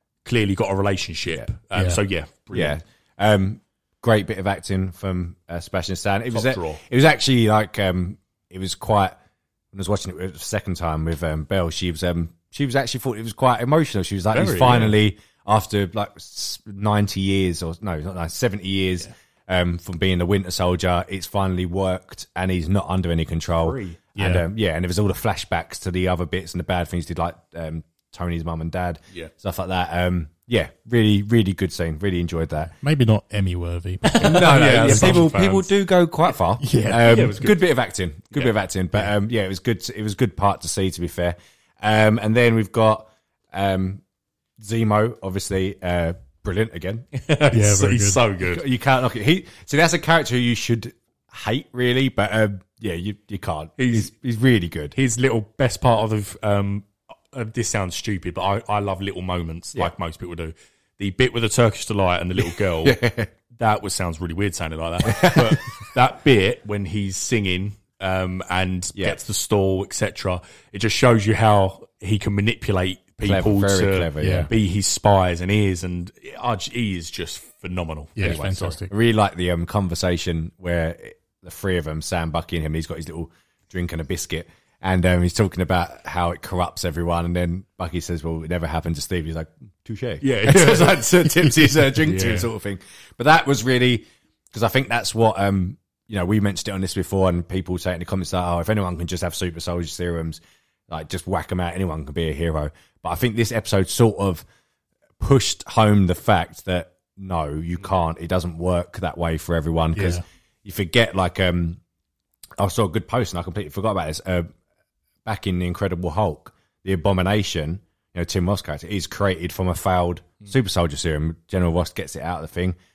clearly got a relationship. Um, So yeah, Yeah. Um, great bit of acting from uh, Sebastian Stan. It was Top a- drawer. it was actually like um, it was quite. When I was watching it the second time with um, Belle, she was um, she was actually thought it was quite emotional. She was like, Very, he's yeah. finally after like s- ninety years or no, not 90, seventy years. Um, from being a winter soldier, it's finally worked, and he's not under any control. And Yeah. um, yeah, and it was all the flashbacks to the other bits and the bad things he did, like um, Tony's mum and dad, Yeah. stuff like that. Um, yeah, really, really good scene. Really enjoyed that Maybe not Emmy worthy. no, no, yeah, as people Marvel people fans. do go quite far. Yeah. um, good. bit of acting, good bit of acting, but um, yeah, it was good. It was a good part to see, to be fair. Um, and then we've got um, Zemo, obviously, uh, brilliant again. Yeah, so, very he's good. so good. you can't knock it. He so that's a character you should hate, really, but um, yeah, you you can't. He's he's really good. his little best part of um uh, this sounds stupid but i i love little moments like most people do the bit with the turkish delight and the little girl that was sounds really weird sounding like that but that bit when he's singing um and gets the stall etc it just shows you how he can manipulate people Clever, very to clever, yeah. be his spies and ears and I j- he is just phenomenal yeah, Anyway, sorry. fantastic. I really like the um, conversation where it- the three of them, Sam, Bucky, and him, he's got his little drink and a biscuit. And um, he's talking about how it corrupts everyone. And then Bucky says, Well, it never happened to Steve. He's like, Touche. Yeah. so it's like, so tips his uh, drink to him, sort of thing. But that was really, because I think that's what, um, you know, we mentioned it on this before, and people say in the comments that, oh, if anyone can just have super soldier serums, like just whack them out, anyone can be a hero. But I think this episode sort of pushed home the fact that no, you can't. It doesn't work that way for everyone because Yeah. you forget. Like, um, I saw a good post and I completely forgot about this. Uh, back in the Incredible Hulk, the Abomination, you know, Tim Ross character is created from a failed Hmm. super soldier serum. General Ross gets it out of the thing,